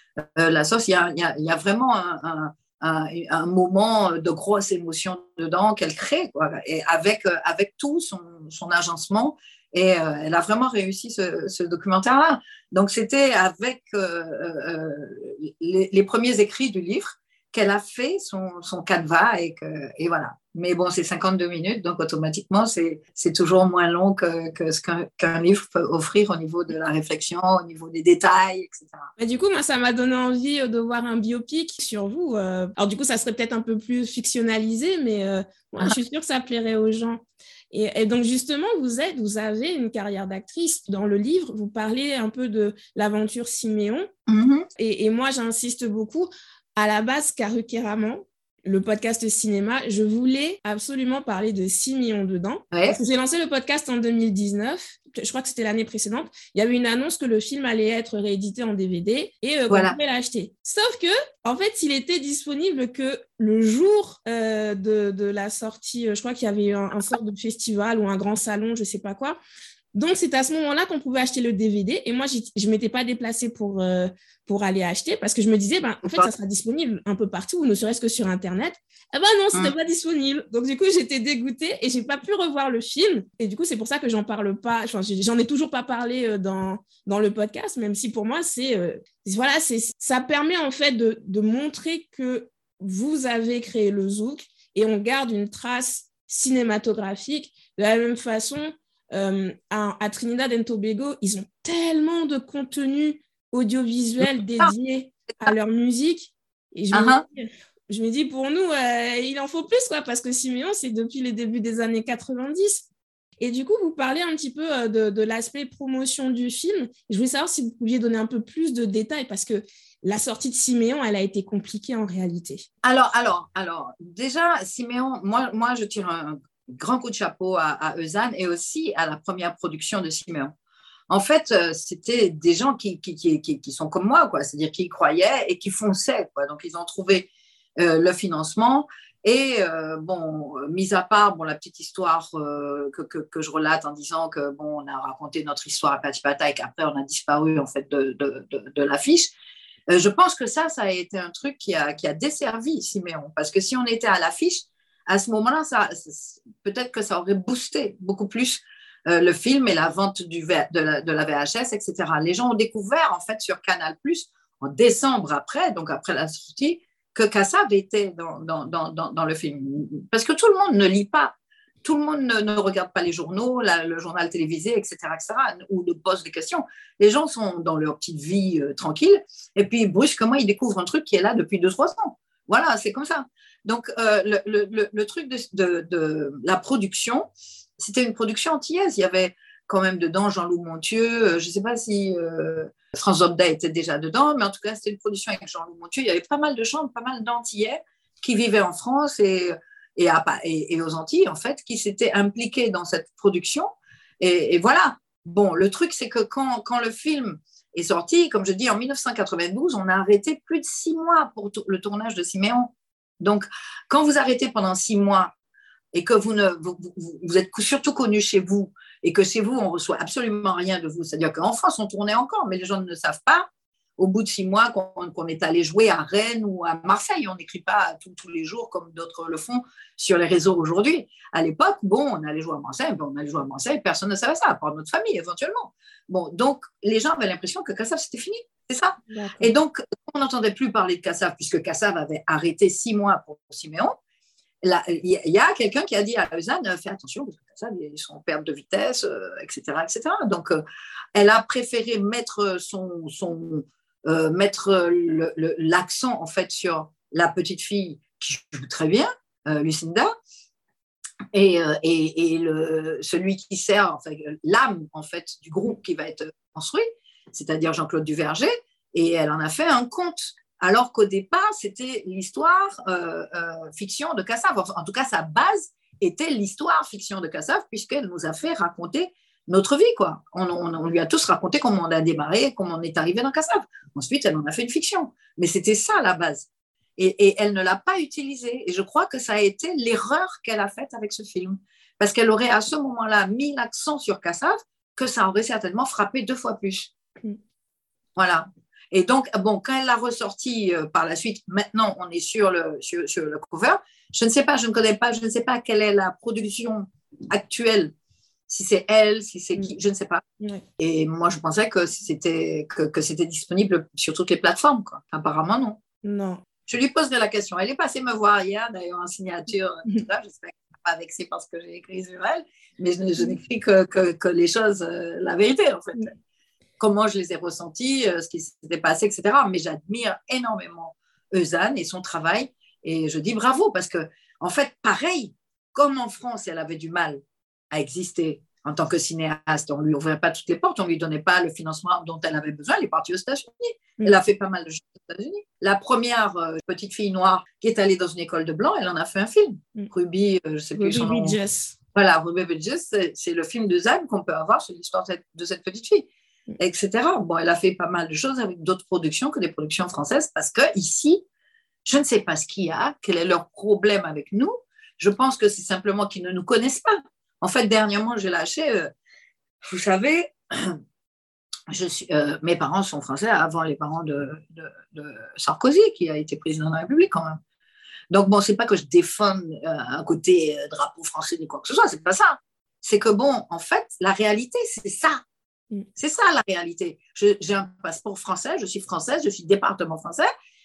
euh, la sauce. Il y a, vraiment un, un, moment de grosse émotion dedans qu'elle crée, quoi, et avec, euh, avec tout son, son agencement et euh, elle a vraiment réussi ce, documentaire-là. Donc, c'était avec euh, euh, les, premiers écrits du livre qu'elle a fait son, son canevas et, que, et voilà. Mais bon, c'est 52 minutes, donc automatiquement, c'est toujours moins long que, que ce qu'un livre peut offrir au niveau de la réflexion, au niveau des détails, etc. Mais du coup, moi, ça m'a donné envie de voir un biopic sur vous. Alors, du coup, ça serait peut-être un peu plus fictionnalisé, mais moi, je suis sûre que ça plairait aux gens. Et, donc justement, vous êtes, vous avez une carrière d'actrice. Dans le livre, vous parlez un peu de l'aventure Siméon. Mm-hmm. Et, moi, j'insiste beaucoup. À la base, Karukeraman, le podcast cinéma, je voulais absolument parler de 6 millions dedans. J'ai lancé le podcast en 2019. Je crois que c'était l'année précédente. Il y avait une annonce que le film allait être réédité en DVD et euh, voilà. pouvait l'acheter. Sauf que, en fait, il était disponible que le jour euh, de, la sortie. Euh, je crois qu'il y avait eu un, un, sort de festival ou un grand salon, je sais pas quoi. Donc, c'est à ce moment-là qu'on pouvait acheter le DVD. Et moi, je ne m'étais pas déplacée pour, euh, pour aller acheter parce que je me disais, ben, en fait, ça sera disponible un peu partout, ne serait-ce que sur Internet. Eh ben non, ce n'était hum. pas disponible. Donc, du coup, j'étais dégoûtée et je n'ai pas pu revoir le film. Et du coup, c'est pour ça que j'en parle pas. Enfin, j'en ai toujours pas parlé euh, dans, dans le podcast, même si pour moi, c'est, euh, voilà, c'est, ça permet en fait de, de montrer que vous avez créé le Zouk et on garde une trace cinématographique de la même façon euh, à, Trinidad et Tobago, ils ont tellement de contenu audiovisuel dédié à leur musique. Et je, me, uh-huh. dis, je me dis, pour nous, euh, il en faut plus, quoi, parce que Simeon, c'est depuis les débuts des années 90. Et du coup, vous parlez un petit peu euh, de, de l'aspect promotion du film. Je voulais savoir si vous pouviez donner un peu plus de détails, parce que la sortie de Siméon, elle a été compliquée en réalité. Alors, alors, alors, déjà, Siméon, moi, moi, je tire un grand coup de chapeau à, à et aussi à la première production de Simeon. En fait, euh, c'était des gens qui, qui, qui, sont comme moi, c'est-à-dire qui croyaient et qui fonçaient. Quoi. Donc, ils ont trouvé euh, le financement. Et euh, bon, mis à part bon, la petite histoire que, que, que, je relate en disant que bon, on a raconté notre histoire à Patipata et qu'après on a disparu en fait de, de, de, de l'affiche, je pense que ça, ça a été un truc qui a, qui a desservi Siméon. Parce que si on était à l'affiche, à ce moment-là, ça, peut-être que ça aurait boosté beaucoup plus euh, le film et la vente du, de, la, VHS, etc. Les gens ont découvert, en fait, sur Canal+, en décembre après, donc après la sortie, que Kassav était dans, dans, dans, le film. Parce que tout le monde ne lit pas, tout le monde ne, regarde pas les journaux, le journal télévisé, etc., etc., ou ne pose des questions. Les gens sont dans leur petite vie euh, tranquille, et puis brusquement, ils découvrent un truc qui est là depuis 2-3 ans? Voilà, c'est comme ça. Donc, euh, le, truc de, la production, c'était une production antillaise. Il y avait quand même dedans Jean-Loup Montieu. Euh, je ne sais pas si euh, France Obda était déjà dedans, mais en tout cas, c'était une production avec Jean-Loup Montieu. Il y avait pas mal de chants, pas mal d'Antillais qui vivaient en France et, aux Antilles, en fait, qui s'étaient impliqués dans cette production. Et, voilà. Bon, le truc, c'est que quand le film est sorti, comme je dis, en 1992, on a arrêté plus de six mois pour le tournage de Siméon. Donc, quand vous arrêtez pendant six mois et que vous, ne, vous, êtes surtout connu chez vous et que chez vous, on reçoit absolument rien de vous, c'est-à-dire qu'en France, on tournait encore, mais les gens ne savent pas, au bout de six mois qu'on est allé jouer à Rennes ou à Marseille. On n'écrit pas tous les jours comme d'autres le font sur les réseaux aujourd'hui. À l'époque, bon, on allait jouer à Marseille, on allait jouer à Marseille, personne ne savait ça, à part notre famille éventuellement. Bon, donc les gens avaient l'impression que Kassav, c'était fini, c'est ça. Et donc, on n'entendait plus parler de Kassav, puisque Kassav avait arrêté six mois pour Siméon. Il y a quelqu'un qui a dit à Eusanne, fais attention, parce que Kassav, ils sont en perte de vitesse, etc., euh, etc. Donc, euh, elle a préféré mettre son, son euh, mettre l'accent en fait sur la petite fille qui joue très bien, Lucinda, et, et, et le, celui qui sert, enfin, l'âme en fait du groupe qui va être construit, c'est-à-dire Jean-Claude Duverger, et elle en a fait un conte. Alors qu'au départ, c'était l'histoire euh, euh, fiction de Cassav. En tout cas, sa base était l'histoire fiction de Cassav, puisqu'elle nous a fait raconter notre vie. quoi. On, lui a tous raconté comment on a démarré, comment on est arrivé dans Cassav. Ensuite, elle en a fait une fiction. Mais c'était ça la base. Et, et elle ne l'a pas utilisée. Et je crois que ça a été l'erreur qu'elle a faite avec ce film. Parce qu'elle aurait à ce moment-là mis l'accent sur Cassav, que ça aurait certainement frappé deux fois plus. Mm. Voilà. Et donc, bon, quand elle l'a ressorti euh, par la suite, maintenant on est sur le, sur, le cover. Je ne sais pas, je ne connais pas, je ne sais pas quelle est la production actuelle, si c'est elle, si c'est qui, je ne sais pas. Et moi, je pensais que c'était que, que c'était disponible sur toutes les plateformes, quoi. Apparemment, non. Non. Je lui pose de la question. Elle est passée me voir hier, d'ailleurs, en signature. J'espère qu'elle n'est pas vexée parce que j'ai écrit sur elle, mais je, n'écris que, que, que, les choses, euh, la vérité, en fait comment je les ai ressentis, euh, ce qui s'était passé, etc. Mais j'admire énormément Eusanne et son travail. Et je dis bravo parce que, en fait, pareil, comme en France, elle avait du mal à exister en tant que cinéaste, on ne lui ouvrait pas toutes les portes, on ne lui donnait pas le financement dont elle avait besoin. Elle est partie aux États-Unis. Mm. Elle a fait pas mal de choses aux États-Unis. La première euh, petite fille noire qui est allée dans une école de blanc, elle en a fait un film. Mm. Ruby, euh, je ne sais plus son nom. Jess. Voilà, Ruby Bridges, c'est le film de Zane qu'on peut avoir sur l'histoire de cette petite fille, mm. etc. Bon, elle a fait pas mal de choses avec d'autres productions que des productions françaises parce que ici, je ne sais pas ce qu'il y a, quel est leur problème avec nous. Je pense que c'est simplement qu'ils ne nous connaissent pas. En fait, dernièrement, j'ai lâché, euh, vous savez, je suis, euh, mes parents sont français avant les parents de, Sarkozy, qui a été président de la République quand même. Donc, bon, c'est pas que je défende euh, un côté drapeau français ni quoi que ce soit, c'est pas ça. C'est que, bon, en fait, la réalité, c'est ça. Mm. C'est ça la réalité. J'ai un passeport français, je suis française, je suis département français,